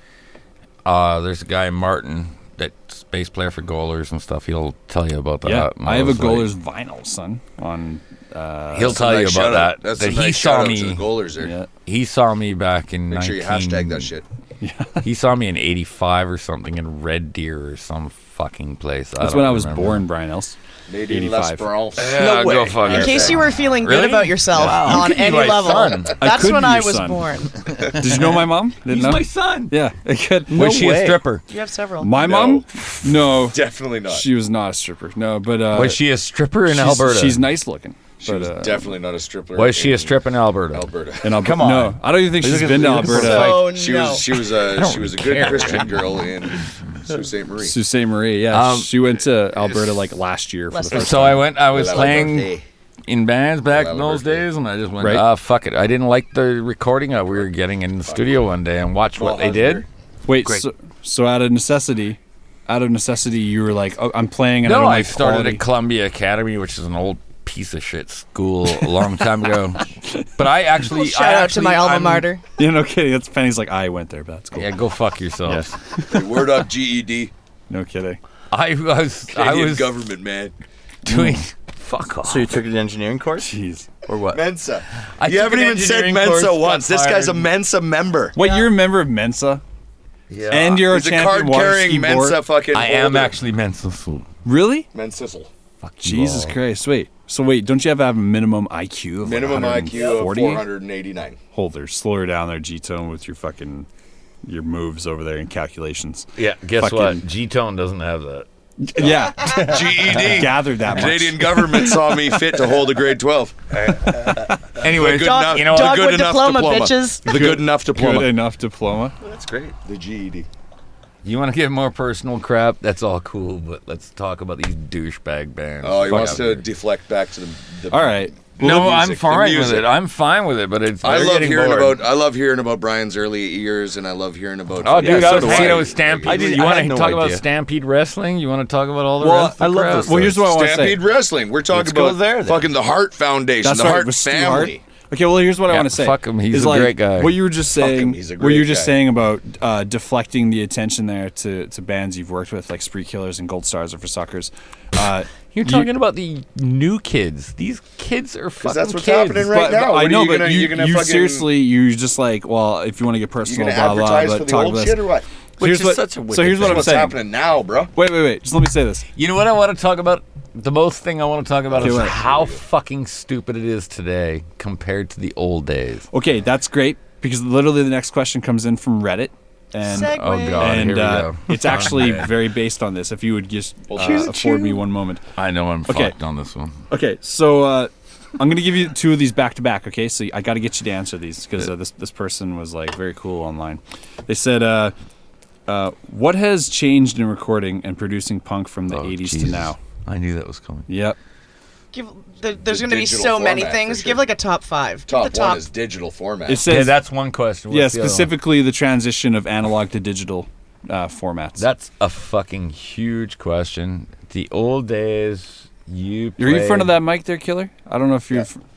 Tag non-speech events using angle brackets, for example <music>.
Uh, there's a guy Martin that's bass player for Goalers and stuff. He'll tell you about that. Yeah, And I have a was like- Goalers vinyl, son. On uh, he'll That's a tell nice you about shout-out. that. That's that a he nice saw shout-out to the me. goalers there. yeah, He saw me back in. Make 19, sure you hashtag that shit. He saw me in '85 or something in Red Deer or some fucking place. that's don't when I was remember. born, Brian Else. Nadine 85. Lesperance. Yeah, go fuck In yourself. case you were feeling Really? good about yourself Wow. You on could be any my level, son. I that's could when be I your was son. born. Did you know my mom? <laughs> Didn't He's know? my son. yeah, I could. Was she a stripper? You have several. My mom? No, <laughs> Definitely not. she was not a stripper. No, but uh, Was she a stripper in she's, Alberta? She's nice looking. She but, was uh, definitely not a stripper. Was she a in stripper in Alberta? Alberta. <laughs> in Alberta. Come on. No, I don't even think Look she's at- been to look at this Alberta. like- oh, She no. was she <laughs> was a don't she was a care. good Christian girl in <laughs> Sault Ste. Marie. Sault Ste. Marie. Yeah, Um, she went to Alberta like last year. For the Less first So I went. I was Well, playing in bands back in Alberta. those days, and I just went, Right. "Ah, fuck it." I didn't like the recording that we were getting in the studio one day, and watch what they did. Wait, so, so out of necessity, out of necessity, you were like, oh, I'm playing. And I, No, don't I like started quality. at Columbia Academy, which is an old piece of shit school a long time ago. But I actually Shout I out actually- to my alma I'm- mater. <laughs> Yeah, no kidding. That's Penny's like, I went there, but that's cool. Yeah, go fuck yourselves. Word up, GED. No kidding. I was <laughs> I Canadian was government man. doing fuck off. So you took an engineering course, Jeez. or <laughs> what? Mensa. I you took haven't an even said engineering course, Mensa got once. This guy's a fired. Mensa member. What, you're a member of Mensa? Yeah. and you're He's a a champion card water ski carrying board? Mensa fucking. I am holder. actually mental school. Really? Mensizzle. Jesus Christ. Wait. So wait, don't you have to have a minimum IQ of Minimum like IQ of 140? 489. Hold there. Slow her down there, G-Tone, with your fucking your moves over there and calculations. Yeah, guess Fucking- what? G Tone doesn't have that. Yeah. <laughs> GED. Gathered that much. E Canadian government saw me fit to hold a grade 12. Anyway, Good Dog- enough, you know the what? good Dogwood enough diploma, diploma, bitches. The good enough Good diploma. enough diploma. That's great. The E GED. you want to get more personal crap? That's all cool, but let's talk about these douchebag bands. Oh, he Fuck wants out to of here. deflect back to the. the All right. the No, music, I'm the fine with music. it. I'm fine with it, but it's. I they're love getting hearing bored. about I love hearing about Brian's early years, and I love hearing about. Oh, dude, Yeah, I so was do I. hanging out with Stampede. I did- you I want had to no talk about idea. Stampede wrestling? You want to talk about all the Well, rest? Of the I love crap? those Well, here's what I want to say. Stampede Wrestling. We're talking Let's go about there, then. fucking the Hart Foundation, That's the right, Hart with Stu Hart. family. Okay, well, here's what I Yeah, want to say. fuck him, he's Is a like, great guy. What you were just him, saying, he's a what you were great just guy. saying about uh, deflecting the attention there to, to bands you've worked with, like Spree Killers and Gold Stars are for suckers. Uh, You're talking about the new kids. These kids are fucking that's what's kids. happening right but, now. but What I are know, you but gonna- you, you're gonna you fucking- seriously, you just like, well, if you want to get You personal, gonna blah blah, advertise but for the talk old about shit this. or what? Which here's is what, such a so wicked here's what That's I'm what's saying. happening now, bro. Wait, wait, wait. Just let me say this. You know what I want to talk about? The most thing I want to talk about Okay, is what? how fucking stupid it is today compared to the old days. Okay, that's great because literally the next question comes in from Reddit, and Seg- Oh Wait. god, here and we uh, go. <laughs> it's actually very based on this. If you would just uh, afford me one moment. I know I'm Okay. fucked on this one. Okay, so uh, I'm gonna give you two of these back to back. Okay, so I got to get you to answer these because uh, this this person was like very cool online. They said, uh, uh, "What has changed in recording and producing punk from the Oh, '80s to Jesus. now?" I knew that was coming. Yep. Give, the, there's The going to be digital so many format, for things. sure. Give like a top five. Give Top, the top one is digital format. It says Yeah, that's one question. yeah, What's the other one? specifically the transition of analog to digital uh, formats. That's a fucking huge question. The old days, you. You're in front of played- that mic there, killer. I don't know if you're. Yeah.